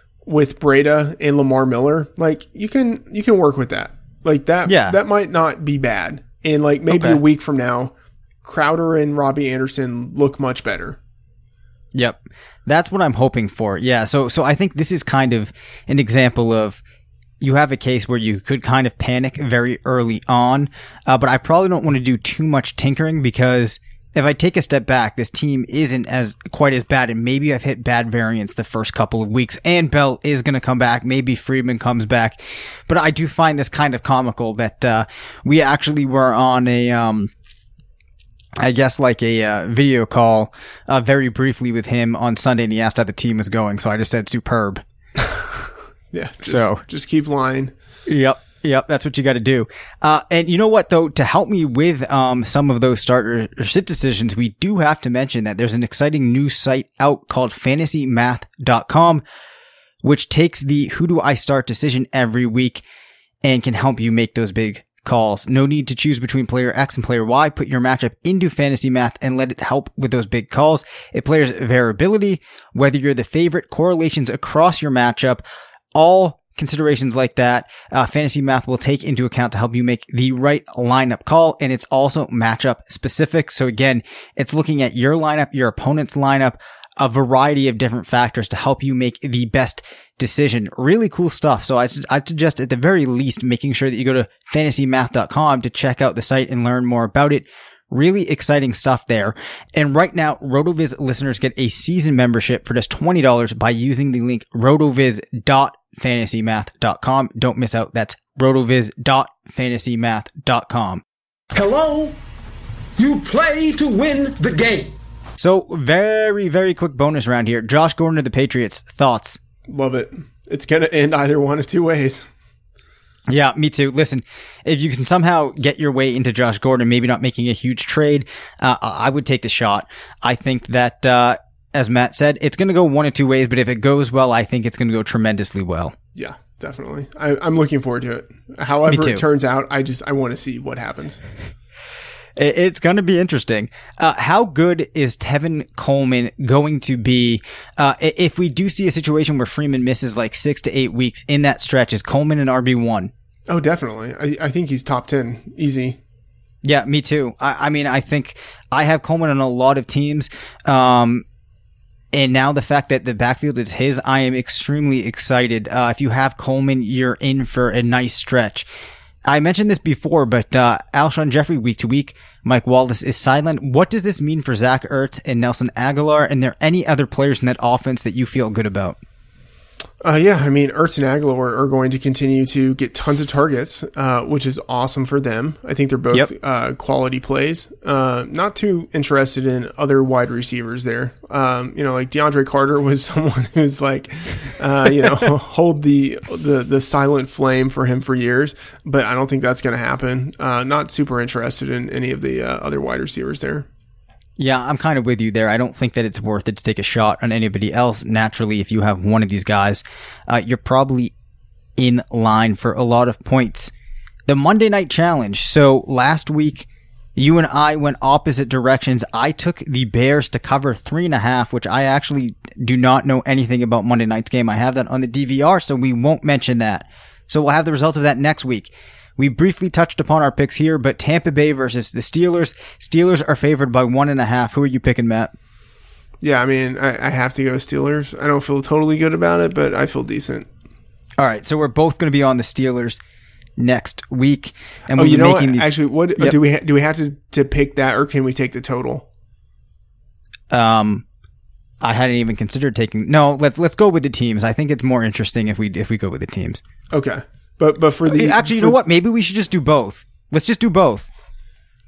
with Breida and Lamar Miller, like you can, you can work with that. Like that, Yeah. that might not be bad. And like maybe Okay. a week from now, Crowder and Robbie Anderson look much better. Yep. That's what I'm hoping for. Yeah. So, so I think this is kind of an example of you have a case where you could kind of panic very early on, uh, but I probably don't want to do too much tinkering because if I take a step back, this team isn't as quite as bad, and maybe I've hit bad variance the first couple of weeks. And Bell is going to come back. Maybe Freeman comes back, but I do find this kind of comical that uh, we actually were on a um, I guess like a uh, video call uh, very briefly with him on Sunday, and he asked how the team was going. So I just said superb. Yeah. Just, So- just keep lying. Yep. Yep, that's what you got to do. Uh, and you know what, though, to help me with um, some of those starter or sit decisions, we do have to mention that there's an exciting new site out called fantasymath.com, which takes the who do I start decision every week and can help you make those big calls. No need to choose between player X and player Y. Put your matchup into fantasy math and let it help with those big calls. It players variability, whether you're the favorite, correlations across your matchup, all considerations like that, uh, fantasy math will take into account to help you make the right lineup call. And it's also matchup specific. So again, it's looking at your lineup, your opponent's lineup, a variety of different factors to help you make the best decision. Really cool stuff. So I, I suggest at the very least making sure that you go to fantasymath.com to check out the site and learn more about it. Really exciting stuff there. And right now, RotoViz listeners get a season membership for just $20 by using the link rotoviz.fantasymath.com. Don't miss out. That's rotoviz.fantasymath.com. Hello? You play to win the game. So very, very quick bonus round here. Josh Gordon to the Patriots. Thoughts? Love it. It's gonna end either one of two ways. Yeah, me too. Listen, if you can somehow get your way into Josh Gordon, maybe not making a huge trade, uh, I would take the shot. I think that uh, as Matt said, it's going to go one of two ways, but if it goes well, I think it's going to go tremendously well. Yeah, definitely. I, I'm looking forward to it. However it turns out, I just I want to see what happens. It's going to be interesting. Uh, how good is Tevin Coleman going to be? Uh, if we do see a situation where Freeman misses like six to eight weeks in that stretch, is Coleman an RB one? Oh, definitely. I, I think he's top ten, easy. Yeah, me too. I, I mean, I think I have Coleman on a lot of teams. Um, and now the fact that the backfield is his, I am extremely excited. Uh, if you have Coleman, you're in for a nice stretch. I mentioned this before, but uh, Alshon Jeffery week to week, Mike Wallace is silent. What does this mean for Zach Ertz and Nelson Agholor? And there any other players in that offense that you feel good about? Uh, yeah, I mean, Ertz and Agholor are going to continue to get tons of targets, uh, which is awesome for them. I think they're both yep. uh, quality plays. Uh, not too interested in other wide receivers there. Um, you know, like DeAndre Carter was someone who's like, uh, you know, hold the, the the silent flame for him for years, but I don't think that's going to happen. Uh, not super interested in any of the other wide receivers there. Yeah, I'm kind of with you there. I don't think that it's worth it to take a shot on anybody else. Naturally, if you have one of these guys, uh, you're probably in line for a lot of points. The Monday night challenge. So last week, you and I went opposite directions. I took the Bears to cover three and a half, which I actually do not know anything about Monday night's game. I have that on the DVR, so we won't mention that. So we'll have the results of that next week. We briefly touched upon our picks here, but Tampa Bay versus the Steelers. Steelers are favored by one and a half. Who are you picking, Matt? Yeah, I mean, I, I have to go Steelers. I don't feel totally good about it, but I feel decent. All right, so we're both going to be on the Steelers next week, and oh, we'll you know what? These- Actually, what yep. do we ha- do? We have to to pick that, or can we take the total? Um, I hadn't even considered taking. No, let's let's go with the teams. I think it's more interesting if we if we go with the teams. Okay. But but for the actually, for, you know what? Maybe we should just do both. Let's just do both.